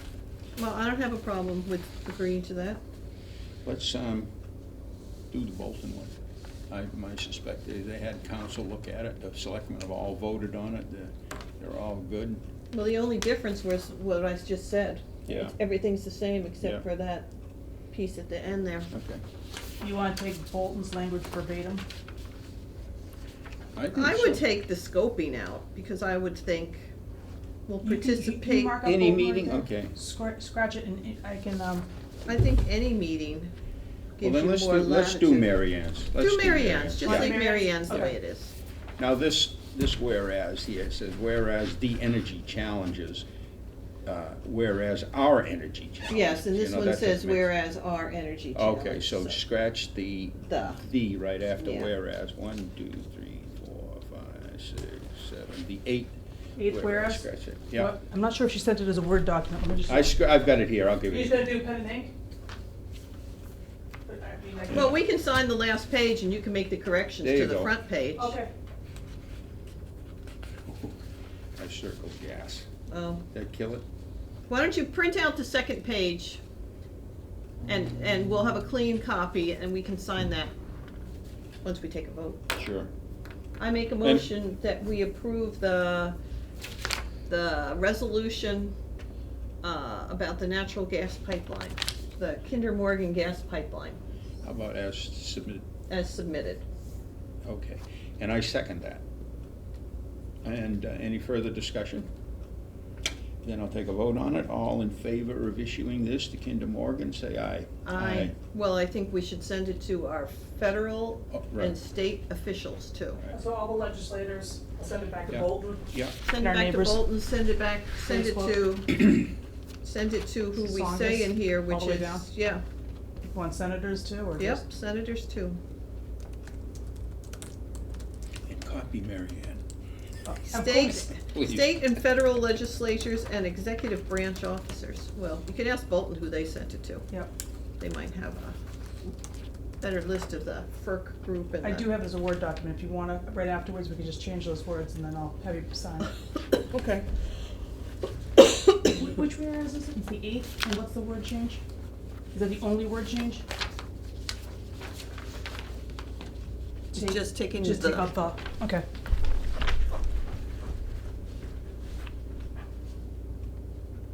Well, I don't have a problem with agreeing to that. Let's, um, do the Bolton one. I, I suspect they, they had council look at it, the selectmen have all voted on it, they're, they're all good. Well, the only difference was what I just said. Yeah. It's- Everything's the same Yeah. except for that piece at the end there. Okay. You wanna take Bolton's language verbatim? think I would so. take the scoping out, because I would think we'll You can- you- you participate, mark up Any Bolton right meeting? there. Okay. Scratch, scratch it and it- I can, um, I think any meeting Well, gives you then more let's latitude. do, let's do Mary Ann's. Let's Do Mary Ann's, just Yeah. leave Mary Ann's the Okay. way it is. Now, this, this whereas here it says, whereas the energy challenges, uh, whereas our energy challenges. Yes, and you this know, one that's a says mix. whereas our energy Okay, challenge," so scratch the, The. the right after Yeah. whereas, one, two, three, four, five, six, seven, the eight. eighth whereas. Scratch it, yeah. What- I'm not sure if she sent it as a Word document, let me just. I scr- I've got it here, I'll give You it just to you. gonna do pen and ink? But I mean, I can- Well, we can sign the last page and you can make the corrections There to you the go. front page. Okay. I circled gas. Oh. That kill it? Why don't you print out the second page? And, and we'll have a clean copy and we can sign that once we take a vote. Sure. I make a motion that we approve the, the resolution, uh, about the natural gas pipeline, the Kinder Morgan gas pipeline How about as submitted? as submitted. Okay, and I second that. And uh, any further discussion? Then I'll take a vote on it. All in favor of issuing this to Kinder Morgan, say aye. I, well, I think we should send it to our federal Oh, right. and state officials too. Right. So all the legislators, I'll send it back to Yeah. Bolton. Yeah, Send And it our back to neighbors. Bolton, send it back, send it Facebook. to, send it to who we say in Songas, here, all which the way down? is, yeah, You Want senators too, or yep, just? senators too. and copy Mary Ann. Of State, course. Please. state and federal legislatures and executive branch officers. Well, you can ask Bolton who they sent it to. Yep, They might have a better list of the FERC group and I the- do have it as a Word document, if you wanna, right afterwards, we can just change those words and then I'll have you sign it. Okay. Wh- Which whereas is it? It's the eighth, and what's the word change? Is that the only word change? It's Take- just taking Just the- take out the, okay.